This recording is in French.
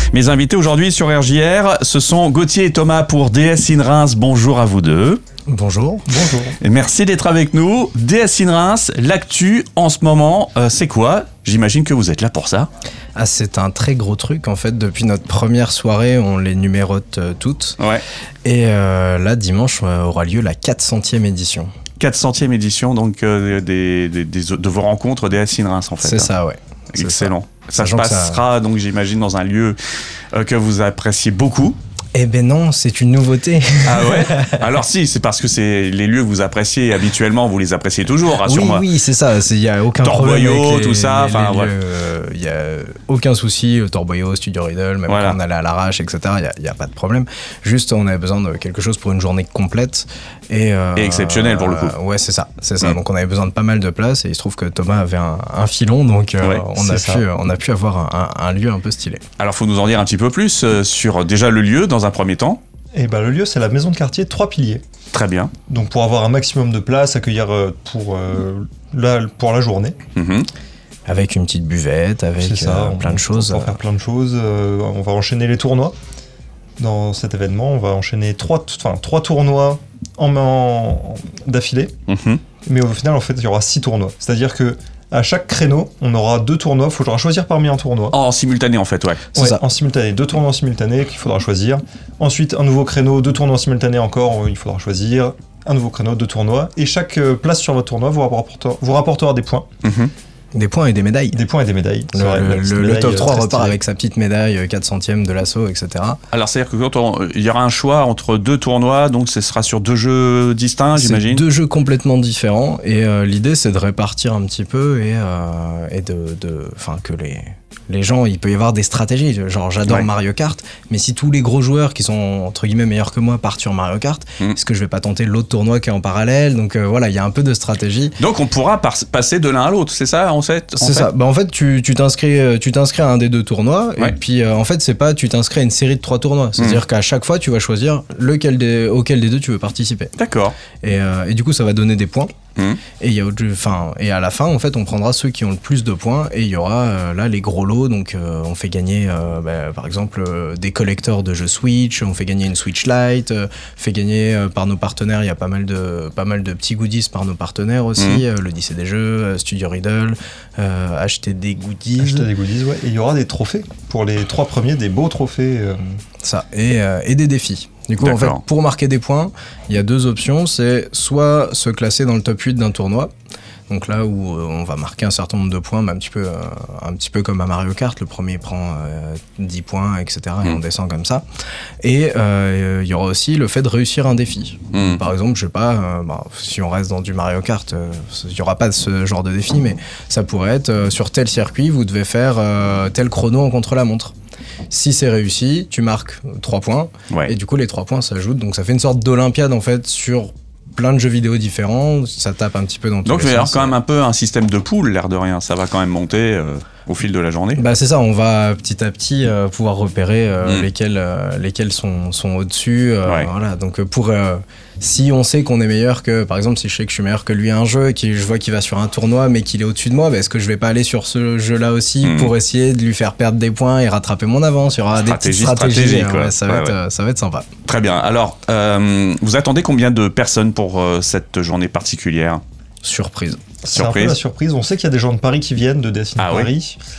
Mes invités aujourd'hui sur RJR, ce sont Gauthier et Thomas pour DS in Reims. Bonjour à vous deux. Bonjour. Bonjour. Et merci d'être avec nous. DS in Reims, l'actu en ce moment, euh, c'est quoi J'imagine que vous êtes là pour ça. Ah, c'est un très gros truc en fait. Depuis notre première soirée, on les numérote euh, toutes. Ouais. Et euh, là, dimanche euh, aura lieu la 400e édition. 400e édition donc euh, des, des- des- de vos rencontres DS in Reims en fait. hein. C'est ça, ouais. C'est Excellent. Ça se Sachant que ça- passera donc j'imagine dans un lieu euh, que vous appréciez beaucoup. Eh ben non, c'est une nouveauté. Ah ouais Alors si, c'est parce que c'est les lieux que vous appréciez habituellement, vous les appréciez toujours, oui, rassure-moi. oui, c'est ça. c'est- Il n'y a aucun problème. Torboyau, avec les- tout ça, les- enfin, les voilà. lieux, euh, Il n'y a aucun souci. euh, Torboyau, Studio Riddle, même Voilà. quand on allait à l'arrache, etc. Il n'y a, il y a pas de problème. Juste, on avait besoin de quelque chose pour une journée complète. Et, euh, Et exceptionnelle, pour le coup. euh, ouais, c'est ça. C'est ça. Mm. Donc, on avait besoin de pas mal de places. Et il se trouve que Thomas avait un, un filon. Donc, euh, Ouais, on, a c'est ça. pu, euh, on a pu avoir un- un- un lieu un peu stylé. Alors faut nous en dire un petit peu plus euh, sur déjà le lieu dans un premier temps. Et ben le lieu, c'est la maison de quartier Trois Piliers. Très bien. Donc pour avoir un maximum de place, accueillir euh, pour, euh, la, pour la journée. Mhm. avec une petite buvette, avec C'est ça, euh, on- plein de choses. On va faire plein de choses. euh, on va enchaîner les tournois. Dans cet événement, on va enchaîner trois, t- enfin, trois tournois en main en- d'affilée. Mhm. Mais au final, en fait, il y aura six tournois. C'est-à-dire que à chaque créneau, on aura deux tournois. Il faudra choisir parmi un tournoi. En simultané en fait, ouais. C'est Ouais, ça. En simultané, deux tournois en simultané qu'il faudra choisir. Ensuite, un nouveau créneau, deux tournois en simultané encore, euh, il faudra choisir. Un nouveau créneau, deux tournois. Et chaque euh, place sur votre tournoi vous rapportera, vous rapportera des points, Mhm. Des points et des médailles. des points et des médailles. Le, C'est vrai, le- la petite le médaille, top euh, 3 très repart stylée. avec sa petite médaille euh, 4 centièmes de l'assaut, etc. Alors c'est-à-dire que quand on- euh, il y aura un choix entre deux tournois, donc ce sera sur deux jeux distincts, Ah, C'est j'imagine. deux jeux complètement différents et euh, l'idée c'est de répartir un petit peu et, euh, et de, de- enfin que les les gens, il peut y avoir des stratégies. Genre, j'adore Ouais. Mario Kart, mais si tous les gros joueurs qui sont entre guillemets meilleurs que moi partent sur Mario Kart, Mm. est-ce que je vais pas tenter l'autre tournoi qui est en parallèle Donc euh, voilà, il y a un peu de stratégie. Donc on pourra par- passer de l'un à l'autre, c'est ça en fait en C'est fait ça. Bah, en fait, tu tu t'inscris euh, tu t'inscris à un des deux tournois Ouais. Hmm. et puis euh, en fait, c'est pas tu t'inscris à une série de trois tournois. C'est-à-dire qu'à chaque fois, tu vas choisir lequel des, auquel des deux tu veux participer. D'accord. Et, euh, et du coup, ça va donner des points. Mhm. Et il y a autre- enfin et à la fin, en fait, on prendra ceux qui ont le plus de points et il y aura euh, là les gros lots. Donc, euh, on fait gagner euh, bah, par exemple euh, des collecteurs de jeux Switch, on fait gagner une Switch Lite, euh, fait gagner euh, par nos partenaires. Il y a pas mal de pas mal de petits goodies par nos partenaires aussi. Mhm. euh, l'Odyssée des jeux, euh, Studio Riddle, euh, acheter des goodies, Acheter des goodies, ouais. Et il y aura des trophées pour les trois premiers, des beaux trophées. euh, ça et, euh, et des défis. Du coup, en fait, D'accord. pour marquer des points, il y a deux options. C'est soit se classer dans le top 8 d'un tournoi. Donc là où euh, on va marquer un certain nombre de points, mais un petit peu, euh, un petit peu comme à Mario Kart, le premier prend euh, 10 points, etc. Et Mm. on descend comme ça. Et euh, il y aura aussi le fait de réussir un défi. Mhm. Par exemple, je sais pas, euh, bah, si on reste dans du Mario Kart, euh, il y aura pas ce genre de défi, mais ça pourrait être euh, sur tel circuit, vous devez faire euh, tel chrono en contre-la-montre. Si c'est réussi, tu marques 3 points, Mhm. Ouais. et du coup, les 3 points s'ajoutent, donc ça fait une sorte d'Olympiade en fait sur plein de jeux vidéo différents, ça tape un petit peu dans tous Donc il les va y avoir sens. quand même un peu un système de poule, l'air de rien. Ça va quand même monter euh, au fil de la journée. Bah c'est ça, on va petit à petit euh, pouvoir repérer euh, Mm. lesquels, euh, lesquels sont, sont au-dessus. euh, Ouais. Voilà, donc euh, pour euh, si on sait qu'on est meilleur que, par exemple, si je sais que je suis meilleur que lui à un jeu, que je vois qu'il va sur un tournoi mais qu'il est au-dessus de moi, bah, est-ce que je vais pas aller sur ce jeu-là aussi Mm. pour essayer de lui faire perdre des points et rattraper mon avance Il y aura Stratégie, des petites stratégies. stratégie, hein, quoi. ouais, ça, va Ouais, être, ouais. euh, ça va être sympa. Très bien. Alors, euh, vous attendez combien de personnes pour euh, cette journée particulière Surprise. C'est un peu Surprise. la surprise. On sait qu'il y a des gens de Paris qui viennent, de Destiny Ah oui. Paris.